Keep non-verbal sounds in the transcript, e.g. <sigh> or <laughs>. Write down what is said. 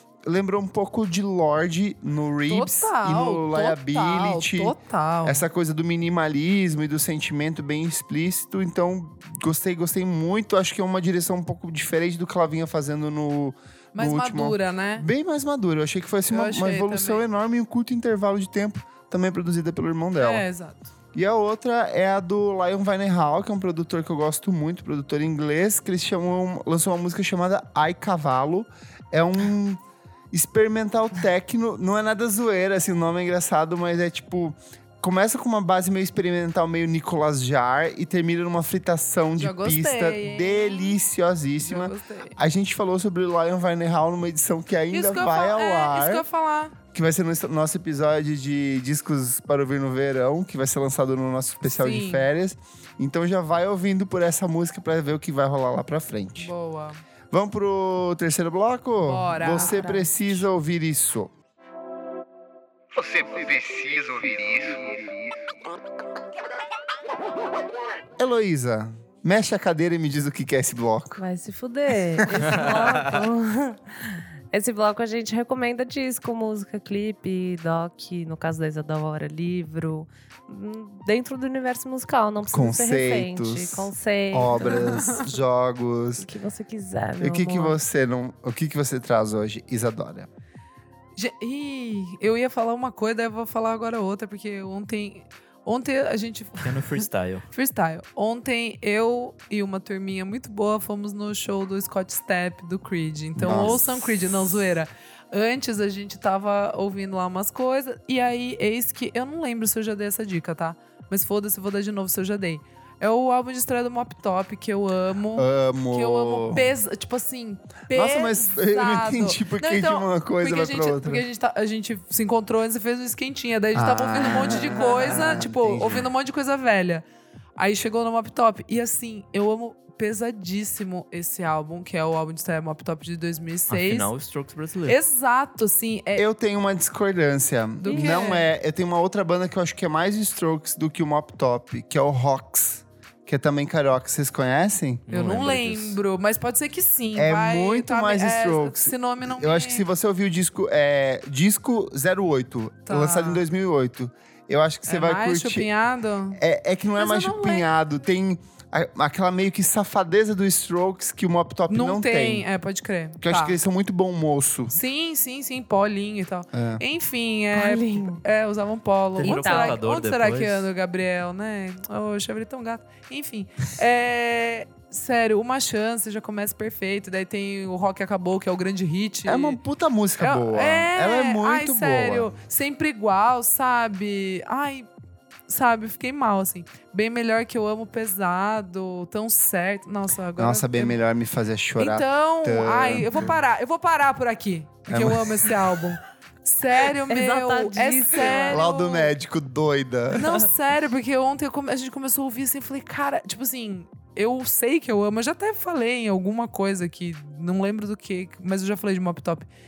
Lembrou um pouco de Lorde no Ribs e no Liability. Total, total. Essa coisa do minimalismo e do sentimento bem explícito. Então, gostei, gostei muito. Acho que é uma direção um pouco diferente do que ela vinha fazendo no. Mais no último- madura, né? Bem mais madura. Eu achei que foi assim, Eu uma, uma achei evolução também. enorme e um curto intervalo de tempo, também produzida pelo irmão dela. É, exato. E a outra é a do Lion Vinehall, que é um produtor que eu gosto muito, produtor inglês, que eles chamam, lançou uma música chamada Ai Cavalo. É um experimental techno, não é nada zoeira, assim, o nome é engraçado, mas é tipo. Começa com uma base meio experimental, meio Nicolas Jar, e termina numa fritação de Já gostei, pista hein? deliciosíssima. Eu gostei. A gente falou sobre o Lion Vinehall numa edição que ainda Isso que eu vai ia ao fa- é, ar, Isso que eu ia falar. que vai ser no nosso episódio de discos para ouvir no verão, que vai ser lançado no nosso especial de Sim. férias. Então já vai ouvindo por essa música pra ver o que vai rolar lá pra frente. Boa. Vamos pro terceiro bloco? Bora. Você Bora. precisa ouvir isso. Você precisa ouvir isso. Heloísa, mexe a cadeira e me diz o que que é esse bloco. Vai se fuder. Esse bloco. <laughs> Esse bloco a gente recomenda disco, música, clipe, doc, no caso da Isadora, livro. Hum, Dentro do universo musical, não precisa Conceitos, ser recente. Conceitos. Obras, jogos. O que você quiser. E meu o que que amor. você não, o que que você traz hoje, Isadora? Ge- Ih, eu ia falar uma coisa, daí eu vou falar agora outra, porque ontem. Ontem a gente. Que é no freestyle. Freestyle. Ontem eu e uma turminha muito boa fomos no show do Scott Stepp do Creed. Então Nossa. ouçam Creed, não zoeira. Antes a gente tava ouvindo lá umas coisas, e aí eis que. Eu não lembro se eu já dei essa dica, tá? Mas foda-se, eu vou dar de novo se eu já dei. É o álbum de estreia do Mop Top que eu amo. Amo. Que eu amo pesa, tipo assim, pesado. Nossa, mas eu não entendi por Não, que então, de uma coisa porque a vai pra gente, outra. Porque a gente, tá- a gente se encontrou antes e fez um esquentinha. Daí a gente tava Ah, ouvindo um monte de coisa, tipo, entendi. ouvindo um monte de coisa velha. Aí chegou no Mop Top. E assim, eu amo pesadíssimo esse álbum, que é o álbum de estreia Mop Top de 2006. Afinal, Strokes brasileiro. Exato, assim. É, Eu tenho uma discordância. Do quê? não é. Eu tenho uma outra banda que eu acho que é mais Strokes do que o Mop Top, que é o Rox, que é também carioca. Vocês conhecem? eu não disso. lembro, mas pode ser que sim. É vai, muito tá, mais é, Strokes. Esse nome não Eu acho que me- se você ouvir o disco é Disco 08, Tá. lançado em 2008, eu acho que você é vai mais curtir. chupinhado? É, é que não é Mas mais eu não chupinhado, tem a- aquela meio que safadeza do Strokes que o Mop Top não, Não, tem. É, pode crer. Porque eu Tá. acho que eles são muito bom moço. Sim, sim, sim, polinho e tal. É. Enfim, é, Paulinho. é, usavam polo. Você Onde, virou será, que- computador onde será depois? que anda o Gabriel, né? Oxe, ele é tão gato. Enfim, é, sério, Uma Chance já começa perfeito. Daí tem o Rock Acabou, que é o grande hit. É uma puta música Eu- boa. Ela é muito ai, boa. sério, sempre igual, sabe? Ai, sabe, fiquei mal, assim. Bem melhor que eu amo pesado, tão certo. Nossa, agora... Nossa, bem eu- melhor me fazer chorar então, tanto. ai, eu vou parar, eu vou parar por aqui, porque É, eu amo esse álbum. Sério, meu, é Exaltadíssima. sério. Laudo médico, doida. Não, sério, porque ontem eu come- a gente começou a ouvir assim, eu falei, cara, tipo assim, eu sei que eu amo. Eu já até falei em alguma coisa que não lembro do que, mas eu já falei de Mop Top.